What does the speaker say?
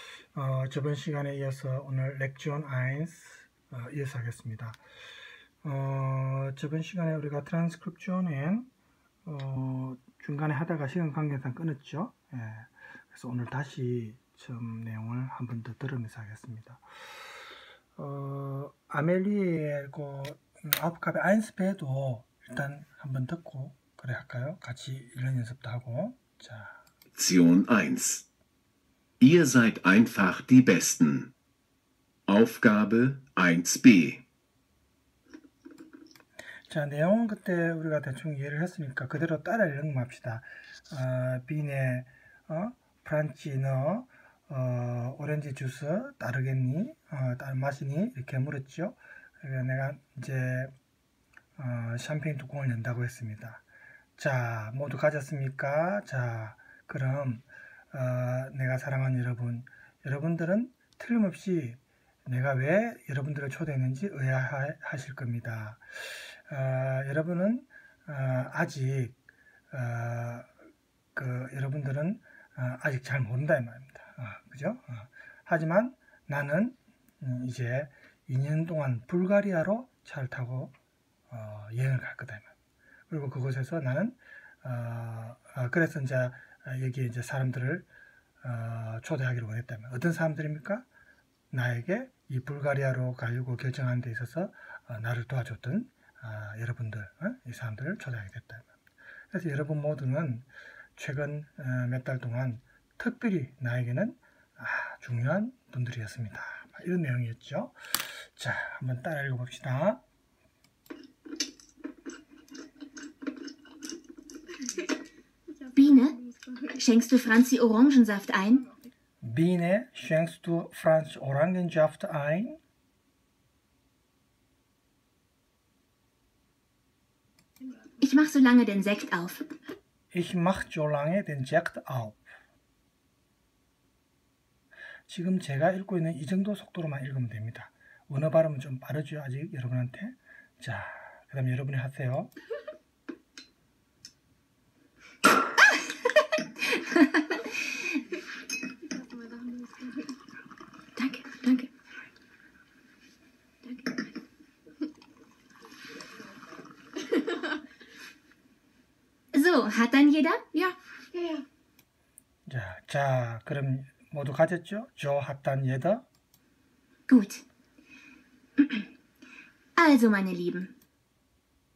어, 저번 시간에 이어서 오늘 렉지온 아인스 어, 이어서 하겠습니다. 어, 저번 시간에 우리가 트랜스크립션은 어, 중간에 하다가 시간 관계상 끊었죠. 예, 그래서 오늘 다시 좀 내용을 한 번 더 들으면서 하겠습니다. 어, 아멜리의 그 아프캅의 아인스페도 일단 한번 듣고 그래 할까요? 같이 이런 연습도 하고 자. Lektion 1 Ihr seid einfach die Besten. Aufgabe 1b 자, 내용은 그때 우리가 대충 이해를 했으니까 그대로 따라 읽음합시다. 어, 빈에 어, 프란치 너 어, 오렌지 주스 따르겠니? 어, 따 마시니? 이렇게 물었죠. 그래서 내가 이제 어, 샴페인 뚜껑을 연다고 했습니다. 자, 모두 가졌습니까? 자, 그럼 어, 내가 사랑하는 여러분, 여러분들은 틀림없이 내가 왜 여러분들을 초대했는지 의아하실 겁니다. 어, 여러분은 어, 아직 어, 그 여러분들은 어, 아직 잘 모른다 이 말입니다. 어, 그죠? 어, 하지만 나는 음, 이제 2년 동안 불가리아로 차를 타고 여행을 갈 거다 이 말. 그리고 그곳에서 나는 그래서 이제 여기 이제 사람들을 초대하기를 원했다면 어떤 사람들입니까? 나에게 이 불가리아로 가려고 결정하는 데 있어서 나를 도와줬던 아, 여러분들, 어? 이 사람들을 초대하게 됐다. 그래서 여러분 모두는 최근 어, 몇달 동안 특별히 나에게는 아, 중요한 분들이었습니다. 이런 내용이었죠. 자, 한번 따라 읽어봅시다. Biene, schenkst du Franzi Orangensaft ein? Biene, schenkst du Franz Orangensaft ein? Ich mach so lange den Sekt auf. Ich mach so lange den Sekt auf. 지금 제가 읽고 있는 이 정도 속도로만 읽으면 됩니다. 원어 발음은 좀 빠르죠, 아직 여러분한테. 자, 그 다음 여러분이 하세요. danke, danke. Danke. So, hat dann jeder? Ja. Ja, ja. 자, 자, 그럼 모두 가졌죠? 저 합단 jeder. Gut. Also, meine Lieben,